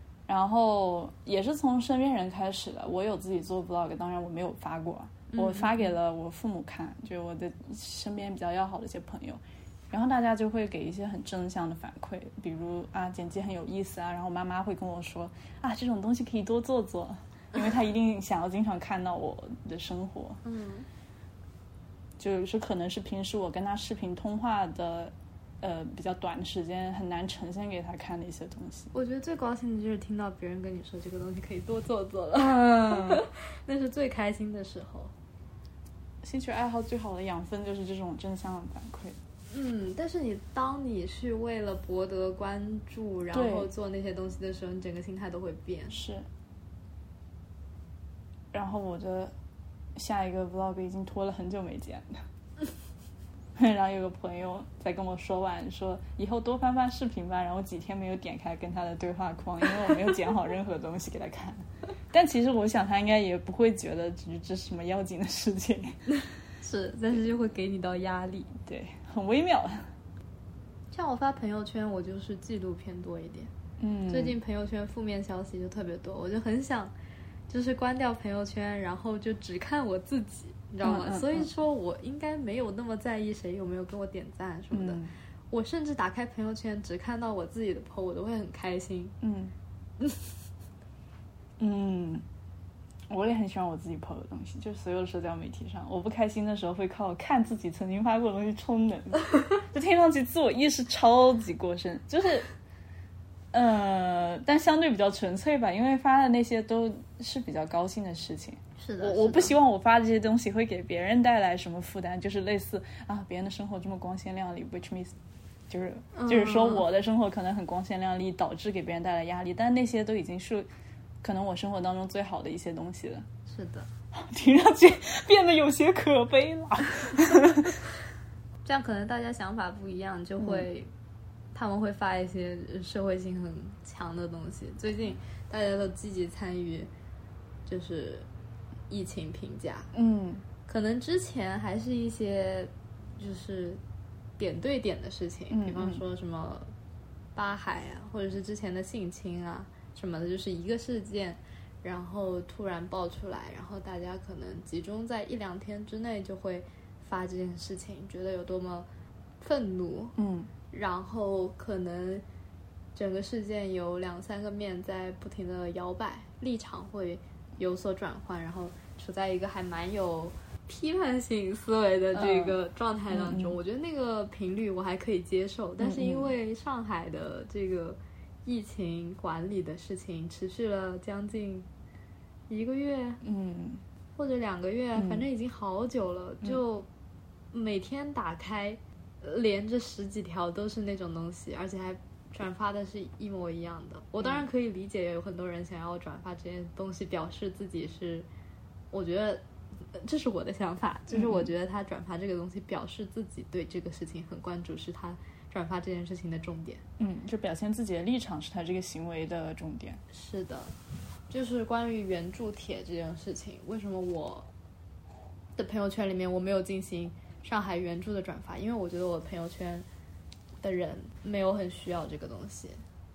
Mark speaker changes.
Speaker 1: 然后也是从身边人开始的。我有自己做 vlog，当然我没有发过，我发给了我父母看，就我的身边比较要好的一些朋友，然后大家就会给一些很正向的反馈，比如啊剪辑很有意思啊，然后妈妈会跟我说啊这种东西可以多做做，因为她一定想要经常看到我的生活。
Speaker 2: 嗯
Speaker 1: 就是可能是平时我跟他视频通话的，呃，比较短的时间很难呈现给他看的一些东西。
Speaker 2: 我觉得最高兴的就是听到别人跟你说这个东西可以多做做了， 那是最开心的时候。
Speaker 1: 兴趣爱好最好的养分就是这种正向反馈。
Speaker 2: 嗯，但是你当你是为了博得关注，然
Speaker 1: 对
Speaker 2: 后做那些东西的时候，你整个心态都会变。
Speaker 1: 是。然后我的下一个 vlog 已经拖了很久没剪了。 然后有个朋友在跟我说完，说以后多翻翻视频吧。然后几天没有点开跟他的对话框，因为我没有剪好任何东西给他看。 但其实我想他应该也不会觉得只是这是什么要紧的事情，
Speaker 2: 是，但是就会给你到压力。
Speaker 1: 对，很微妙。
Speaker 2: 像我发朋友圈，我就是记录偏多一点。
Speaker 1: 嗯，
Speaker 2: 最近朋友圈负面消息就特别多，我就很想，就是关掉朋友圈，然后就只看我自己，你知道吗？
Speaker 1: 嗯嗯嗯
Speaker 2: 所以说我应该没有那么在意谁有没有给我点赞什么的。
Speaker 1: 嗯
Speaker 2: 我甚至打开朋友圈，只看到我自己的 po，我都会很开心。
Speaker 1: 嗯 嗯，我也很喜欢我自己 PO 的东西，就是所有的社交媒体上，我不开心的时候会靠看自己曾经发过的东西充能，就听上去自我意识超级过剩，就是。呃，但相对比较纯粹吧，因为发的那些都是比较高兴的事情。
Speaker 2: 是
Speaker 1: 我我不希望我发的这些东西会给别人带来什么负担，就是类似啊，别人的生活这么光鲜亮丽，which means 就是就是说
Speaker 2: 嗯
Speaker 1: 我的生活可能很光鲜亮丽，导致给别人带来压力，但那些都已经是可能我生活当中最好的一些东西了，
Speaker 2: 是的，
Speaker 1: 听上去变得有些可悲了。
Speaker 2: 这样可能大家想法不一样，就会、他们会发一些社会性很强的东西。最近大家都积极参与，就是疫情评价，
Speaker 1: 嗯
Speaker 2: 可能之前还是一些就是点对点的事情，
Speaker 1: 嗯
Speaker 2: 比方
Speaker 1: 嗯
Speaker 2: 说什么八海啊，或者是之前的性侵啊什么的，就是一个事件，然后突然爆出来，然后大家可能集中在一两天之内就会发这件事情，觉得有多么愤怒，
Speaker 1: 嗯
Speaker 2: 然后可能整个事件有两三个面在不停的摇摆，立场会有所转换，然后处在一个还蛮有批判性思维的这个状态当中。
Speaker 1: 嗯嗯
Speaker 2: 我觉得那个频率我还可以接受，但是
Speaker 1: 嗯
Speaker 2: 因为上海的这个疫情管理的事情持续了将近一个月
Speaker 1: 嗯
Speaker 2: 或者两个月，
Speaker 1: 嗯
Speaker 2: 反正已经好久了，就每天打开，呃连着十几条都是那种东西，而且还转发的是一模一样的。我当然可以理解，有很多人想要转发这些东西，表示自己是，我觉得。呃这是我的想法，就是我觉得他转发这个东西，表示自己对这个事情很关注，是他转发这件事情的重点。
Speaker 1: 嗯，就表现自己的立场是他这个行为的重点。
Speaker 2: 是的，就是关于原著帖这件事情，为什么我的朋友圈里面我没有进行上海原著的转发？因为我觉得我朋友圈的人没有很需要这个东西，